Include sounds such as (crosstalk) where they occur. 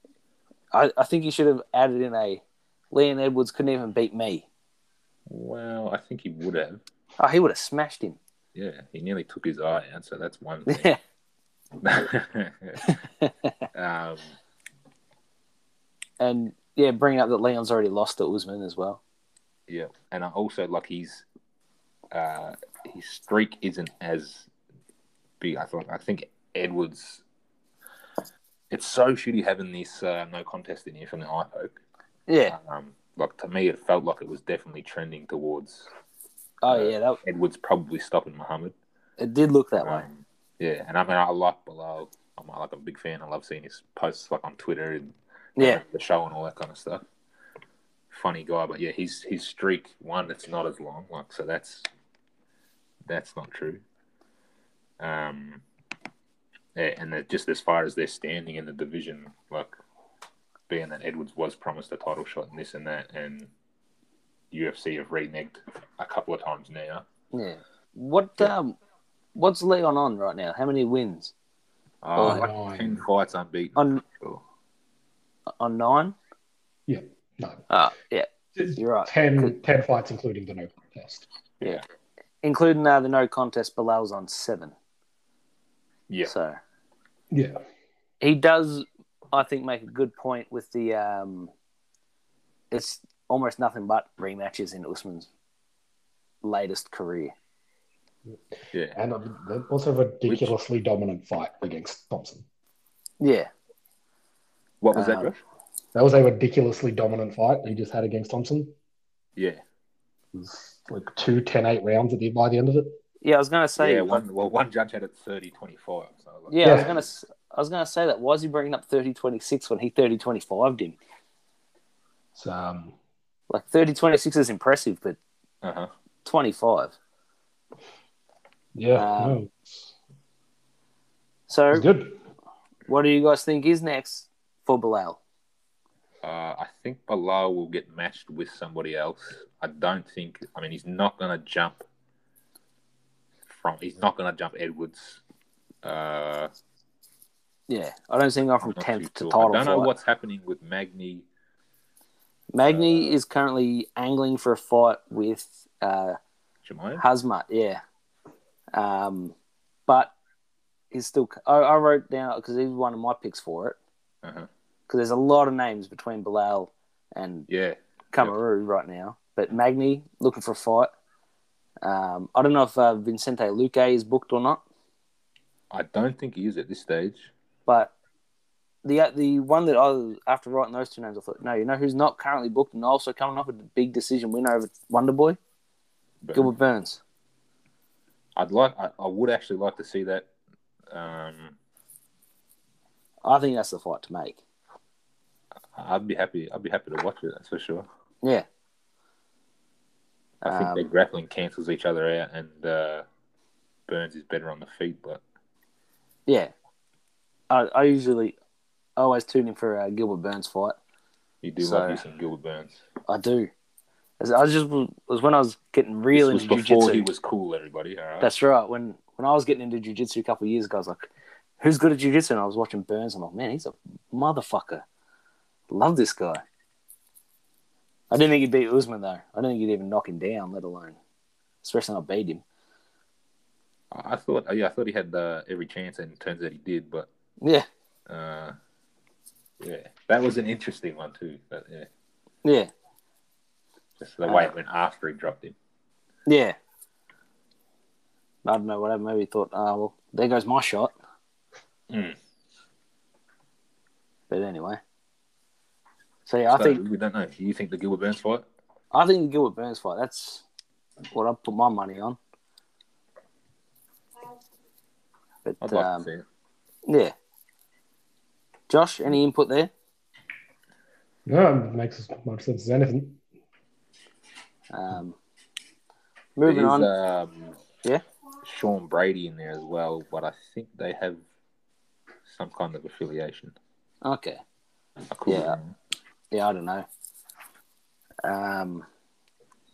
I, I think he should have added in a Leon Edwards couldn't even beat me. well, I think he would have. Oh, he would have smashed him. Yeah, he nearly took his eye out, so that's one thing. (laughs) (laughs) Yeah. um, and yeah, bringing up that Leon's already lost to Usman as well. yeah, and I also like he's uh, his streak isn't as big. I thought I think Edwards. It's so shitty having this uh, no contest in here from the eye poke. Yeah. Um, like to me, it felt like it was definitely trending towards Oh yeah, that Edwards probably stopping Muhammad. it did look that way. Um, yeah, and I mean I like Bilal. I'm like I'm a big fan. I love seeing his posts like on Twitter and Yeah. the show and all that kind of stuff. Funny guy, but yeah, his his streak one it's not as long, like so that's that's not true. Um, yeah, and that just as far as their standing in the division, like being that Edwards was promised a title shot and this and that, and UFC have reneged a couple of times now. Yeah. What um, what's Leon on right now? How many wins Uh, Oh, like no. ten fights unbeaten. on Cool. on nine? No, Ah, yeah, you're right. 10, 10 fights, including the no contest. Including uh, the no contest, Bilal's on seven. Yeah, So Yeah, he does i think make a good point with the um it's almost nothing but rematches in usman's latest career yeah. and um, they're also a ridiculously dominant fight against Thompson. yeah What was that, Um, Josh? That was a ridiculously dominant fight he just had against Thompson. Yeah, Like two 10-8 rounds at the by the end of it. yeah i was gonna say yeah. yeah, One, well, one judge had it 30-25. So like, i was Yeah. gonna s- I was going to say that. Why is he bringing up 30 26 when he 30 25'd him? It's, um, Like 30 26 is impressive, but Uh huh. 25. yeah, Um, no, it's So, good. what do you guys think is next for Bilal? Uh, I think Bilal will get matched with somebody else. I don't think. I mean, he's not going to jump from. He's not going to jump Edwards. Uh, Yeah, I don't see him going from I'm not too 10th to sure. title. I don't know fight. what's happening with Magni. uh, Magni is currently angling for a fight with uh, Jemaya. Hazmat, yeah. Um, but he's still. I, I wrote down because he was one of my picks for it Uh-huh. because there's a lot of names between Bilal and Yeah. Kamaru right now. But Magni looking for a fight. Um, I don't know if uh, Vincente Luque is booked or not, I don't think he is at this stage. but the uh, the one that I after writing those two names, I thought, no, you know who's not currently booked and also coming off a big decision win over Wonderboy, But Gilbert Burns. I'd like. I, I would actually like to see that. Um, I think that's the fight to make. I'd be happy. I'd be happy to watch it. That's for sure. Yeah, I think Um, their grappling cancels each other out, and uh, Burns is better on the feet. But yeah. I, I usually I always tune in for a Gilbert Burns fight. you do So- love you some Gilbert Burns. I do. As- I was just it was when I was getting This real was into before he jiu-jitsu. was cool. Everybody, all right. That's right. When when I was getting into jiu-jitsu a couple of years ago, I was like, "Who's good at jiu-jitsu?" And I was watching Burns. I'm like, "Man, he's a motherfucker. Love this guy." I didn't think he'd beat Usman though. I didn't think he'd even knock him down, let alone, especially not beat him. I I thought. Yeah, I thought he had uh, every chance, and it turns out he did. But Yeah, uh, yeah, that was an interesting one too. But, yeah, yeah, just the way Uh, it went after he dropped him. yeah. I don't know. Whatever. Maybe he thought, "Ah, well, there goes my shot." Mm. But anyway, so yeah, I So, think we don't know. Do you think the Gilbert Burns fight? I think the Gilbert Burns fight. That's what I put my money on. But I'd like um, to see it. yeah, Josh, any input there? No, it makes as much sense as anything. Um, There moving is, on. Um, Yeah? Sean Brady in there as well, but I think they have some kind of affiliation. Okay, I could be Yeah. wrong. yeah, I don't know. Um,